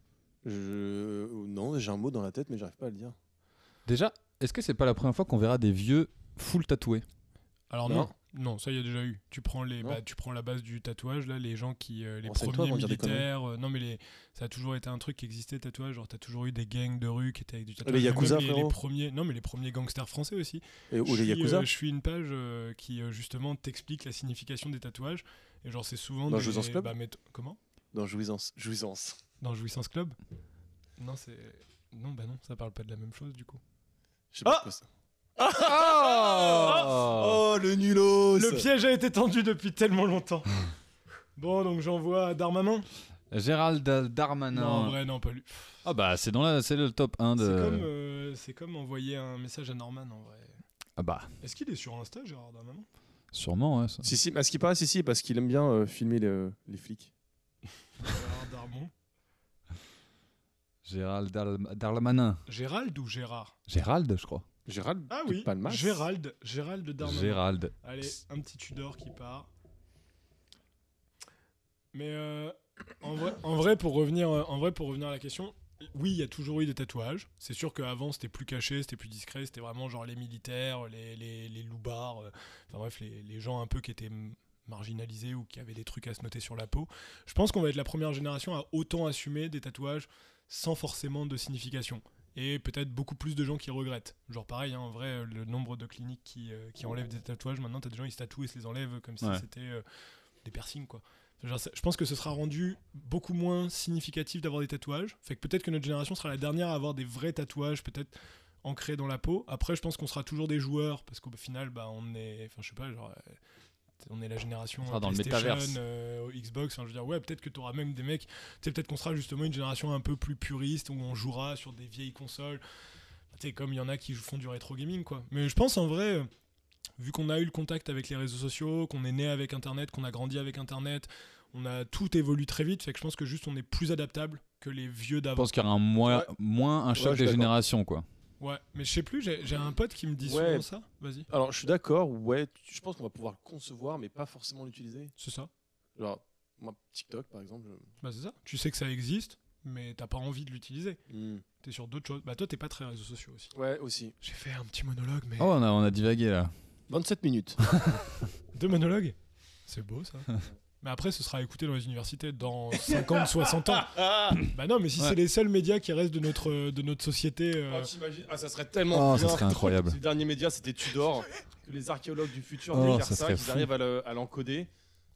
Je... euh, Non, j'ai un mot dans la tête, mais j'arrive pas à le dire. Déjà, est-ce que c'est pas la première fois qu'on verra des vieux full tatoués Alors non. Non. non. ça y a déjà eu. Tu prends les, Non. Oh, bah, tu prends la base du tatouage là, les gens qui, euh, les Renseigne-toi premiers avant de dire des militaires. euh, non mais les, ça a toujours été un truc qui existait tatouage. Genre t'as toujours eu des gangs de rue qui étaient avec du tatouage. mais même Ah, Yakuza, les, les frérot. premiers, non mais les premiers gangsters français aussi. Et, ou je, les suis, Yakuza euh, je suis une page euh, qui euh, justement t'explique la signification des tatouages. Et genre c'est souvent Dans des, Jouissance Club bah, mais t- comment Dans Jouissance. Jouissance. Dans Jouissance Club Non c'est, non bah non, ça parle pas de la même chose du coup. Je sais pas Ah ce que c'est. Ah Oh, le nulos Le piège a été tendu depuis tellement longtemps. Bon, donc j'envoie Darmanin. Gérald Darmanin. Ah Non, en vrai, non, pas lui. Ah bah c'est dans la c'est le top 1 de C'est comme, euh, c'est comme envoyer un message à Norman en vrai. Ah bah Est-ce qu'il est sur Insta, Gérard Darmanin sûrement ouais, ça. Si, si, à ce qui paraît, si, si, parce qu'il aime bien euh, filmer les, les flics. Gérard Darmon. Gérald Dal- Darmanin. Gérald ou Gérard Gérald je crois. Gérald Ah de oui, Palmas Gérald, Gérald Darmanin. Gérald. Allez, un petit Tudor qui part. Mais euh, en, vrai, en vrai, pour revenir, euh, en vrai, pour revenir à la question, oui, il y a toujours eu des tatouages. C'est sûr qu'avant, c'était plus caché, c'était plus discret. C'était vraiment genre les militaires, les, les, les loupards, euh, enfin bref, les, les gens un peu qui étaient m- marginalisés ou qui avaient des trucs à se noter sur la peau. Je pense qu'on va être la première génération à autant assumer des tatouages sans forcément de signification. Et peut-être beaucoup plus de gens qui regrettent. Genre pareil, hein, en vrai, euh, le nombre de cliniques qui, euh, qui enlèvent des tatouages, maintenant t'as des gens qui se tatouent et se les enlèvent comme si Ouais. c'était euh, des piercings quoi. Genre, c'est- je pense que ce sera rendu beaucoup moins significatif d'avoir des tatouages. Fait que peut-être que notre génération sera la dernière à avoir des vrais tatouages, peut-être ancrés dans la peau. Après, je pense qu'on sera toujours des joueurs parce qu'au final, bah, on est, enfin, je sais pas, genre, euh, on est la génération On sera euh, dans le PlayStation, métaverse. euh, Xbox. Enfin, je veux dire, ouais, peut-être que tu auras même des mecs. Tu sais, peut-être qu'on sera justement une génération un peu plus puriste où on jouera sur des vieilles consoles. Tu sais, comme il y en a qui font du rétro gaming, quoi. Mais je pense en vrai, euh, vu qu'on a eu le contact avec les réseaux sociaux, qu'on est né avec Internet, qu'on a grandi avec Internet, on a tout évolue très vite. Fait que je pense que juste on est plus adaptable que les vieux Je d'avant. pense qu'il y aura un moins, Ouais. moins un choc je suis des d'accord. générations, quoi. Ouais, mais je sais plus, j'ai j'ai un pote qui me dit Ouais. souvent ça. Vas-y, Alors, je suis d'accord, ouais, tu- je pense qu'on va pouvoir le concevoir, mais pas forcément l'utiliser. c'est ça. Genre, moi, TikTok, par exemple. je- Bah, c'est ça. Tu sais que ça existe, mais t'as pas envie de l'utiliser. Hmm. T'es sur d'autres choses. Bah, toi, t'es pas très réseaux sociaux aussi. Ouais, aussi. J'ai fait un petit monologue, mais. Oh, on a, on a divagué là. 27 minutes. Deux monologues C'est beau ça. mais après, ce sera écouté dans les universités dans 50, 60 ans. bah non, mais si Ouais. c'est les seuls médias qui restent de notre, de notre société. euh, Oh, t'imagines Ah, ça serait tellement Oh, ça bien. serait incroyable. Si le dernier média, c'était Tudor, que les archéologues du futur Oh, veulent ça faire ça, serait qu'ils fou. arrivent à le- à l'encoder